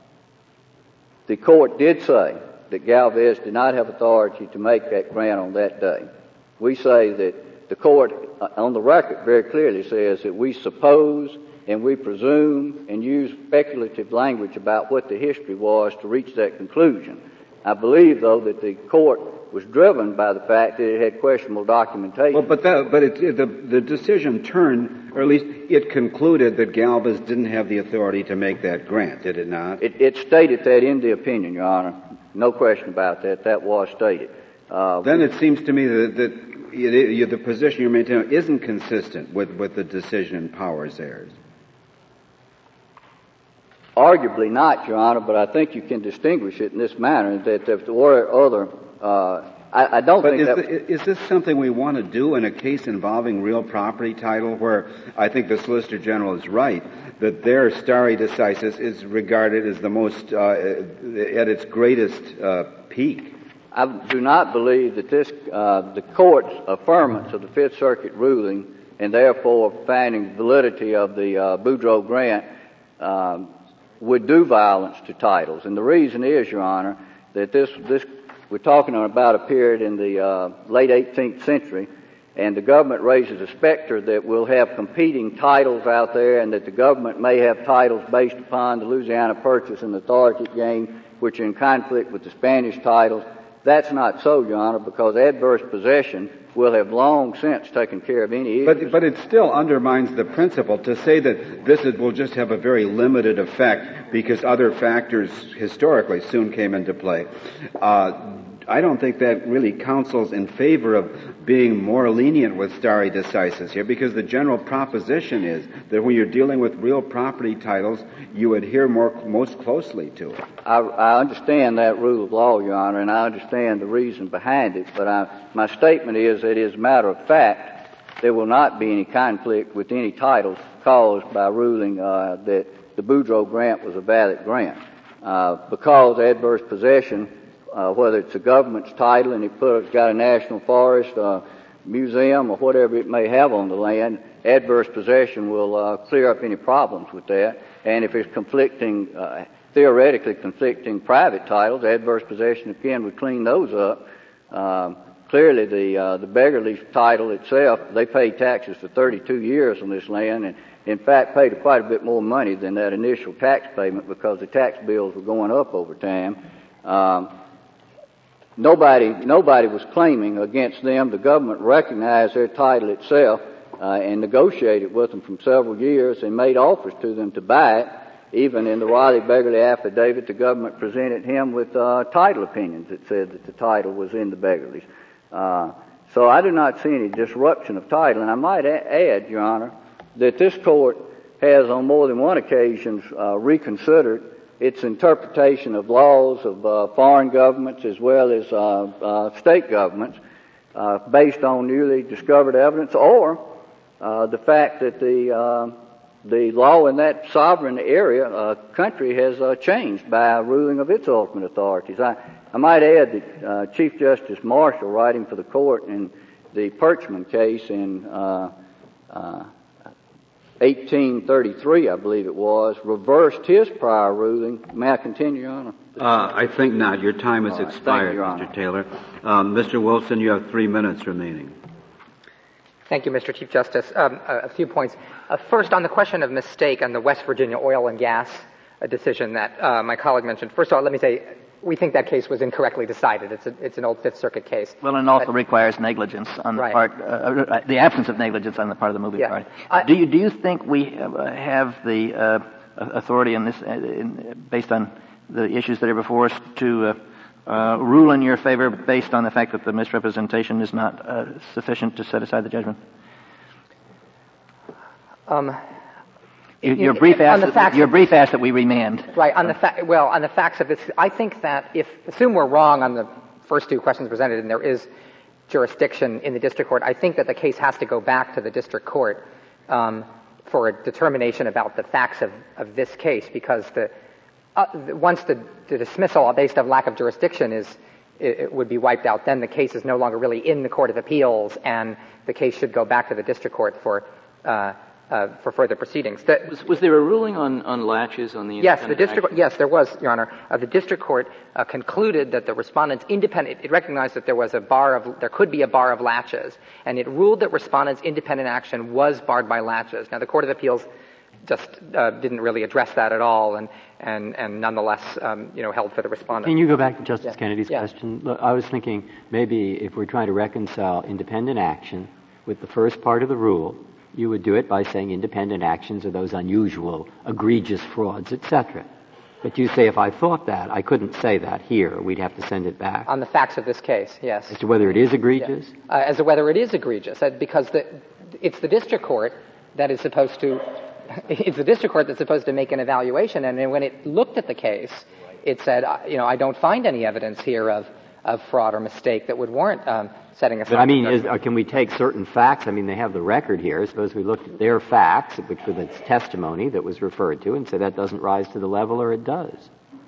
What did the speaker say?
the court did say that Galvez did not have authority to make that grant on that day. We say that the court, uh, on the record, very clearly says that we suppose and we presume and use speculative language about what the history was to reach that conclusion. I believe, though, that the court was driven by the fact that it had questionable documentation. Well, but that, but it, the the decision turned, or at least it concluded that Galvez didn't have the authority to make that grant, did it not? It, it stated that in the opinion, Your Honor. No question about that. That was stated. Uh, then it seems to me that, that it, the position you're maintaining isn't consistent with, with the decision in Powers Heirs. Arguably not, Your Honor, but I think you can distinguish it in this manner that if there were other, uh, I, I, don't but think is that. The, is this something we want to do in a case involving real property title where I think the Solicitor General is right that their stare decisis is regarded as the most, uh, at its greatest uh, peak? I do not believe that this, uh, the court's affirmance of the Fifth Circuit ruling and therefore finding validity of the uh, Boudreau grant um, would do violence to titles. And the reason is, Your Honor, that this, this we're talking about a period in the uh, late 18th century, and the government raises a specter that we'll have competing titles out there, and that the government may have titles based upon the Louisiana Purchase and the Authority game, which are in conflict with the Spanish titles. That's not so, Your Honor, because adverse possession will have long since taken care of any issues. But, but it still undermines the principle to say that this will just have a very limited effect because other factors historically soon came into play. Uh, I don't think that really counsels in favor of being more lenient with stare decisis here because the general proposition is that when you're dealing with real property titles, you adhere more, most closely to it. I, I understand that rule of law, Your Honor, and I understand the reason behind it, but I, my statement is that as a matter of fact, there will not be any conflict with any titles caused by ruling uh, that the Boudreau grant was a valid grant. Uh, because adverse possession uh, whether it's a government's title and it put, it's got a national forest, uh, museum, or whatever it may have on the land, adverse possession will uh, clear up any problems with that. And if it's conflicting, uh, theoretically conflicting private titles, adverse possession again would clean those up. Um, clearly, the uh, the Beggerly title itself, they paid taxes for 32 years on this land, and in fact paid quite a bit more money than that initial tax payment because the tax bills were going up over time. Um, Nobody, nobody was claiming against them. The government recognized their title itself uh, and negotiated with them for several years and made offers to them to buy it. Even in the Riley Beggerly affidavit, the government presented him with uh, title opinions that said that the title was in the Beggerlys. Uh, so I do not see any disruption of title. And I might add, Your Honor, that this court has on more than one occasion uh, reconsidered its interpretation of laws of uh, foreign governments as well as uh, uh, state governments uh, based on newly discovered evidence or uh, the fact that the uh, the law in that sovereign area country has changed by a ruling of its ultimate authorities. I, I might add that Chief Justice Marshall, writing for the court in the Percheman case in 1833, I believe it was, reversed his prior ruling. May I continue, Your Honor? Uh, I think not. Your time has right. expired, you, Mr. Taylor. Um, Mr. Wolfson, you have three minutes remaining. Thank you, Mr. Chief Justice. Um, a, a, few points. Uh, first, on the question of mistake on the West Virginia oil and gas uh, decision that uh, my colleague mentioned. First of all, let me say we think that case was incorrectly decided. It's, a, it's an old Fifth Circuit case. Well, and also but, requires negligence on the right. part, uh, uh, the absence of negligence on the part of the movie yeah. party. Do you do you think we have the uh, authority in this, uh, in, based on the issues that are before us, to uh, uh, rule in your favor based on the fact that the misrepresentation is not sufficient to set aside the judgment? Um, your brief asked that, we remand. Right. On the fa- well, on the facts of this, I think that if assume we're wrong on the first two questions presented, and there is jurisdiction in the district court, I think that the case has to go back to the district court um, for a determination about the facts of, of this case, because the uh, once the, the, dismissal based on lack of jurisdiction is it, it would be wiped out, then the case is no longer really in the court of appeals, and the case should go back to the district court for. Uh, uh, for further proceedings. That, was, was, there a ruling on, on laches on the yes, the district action? yes there was, Your Honor. Uh, the district court uh, concluded that the respondents independent it recognized that there was a bar of there could be a bar of laches, and it ruled that respondents' independent action was barred by laches. Now the Court of Appeals just uh, didn't really address that at all, and and and nonetheless, um, you know, held for the respondent. Can you go back to Justice yeah. Kennedy's yeah. question? Look, I was thinking maybe if we're trying to reconcile independent action with the first part of the rule, you would do it by saying independent actions are those unusual, egregious frauds, etc. But you say if I thought that, I couldn't say that here. We'd have to send it back. On the facts of this case, yes. As to whether it is egregious? Yeah. Uh, as to whether it is egregious, uh, because the, it's the district court that is supposed to, it's the district court that's supposed to make an evaluation, and when it looked at the case, it said, uh, you know, I don't find any evidence here of, of fraud or mistake that would warrant um, setting aside. But I mean, is, uh, can we take certain facts? I mean, they have the record here. Suppose we looked at their facts, which were the testimony that was referred to, and say that doesn't rise to the level, or it does.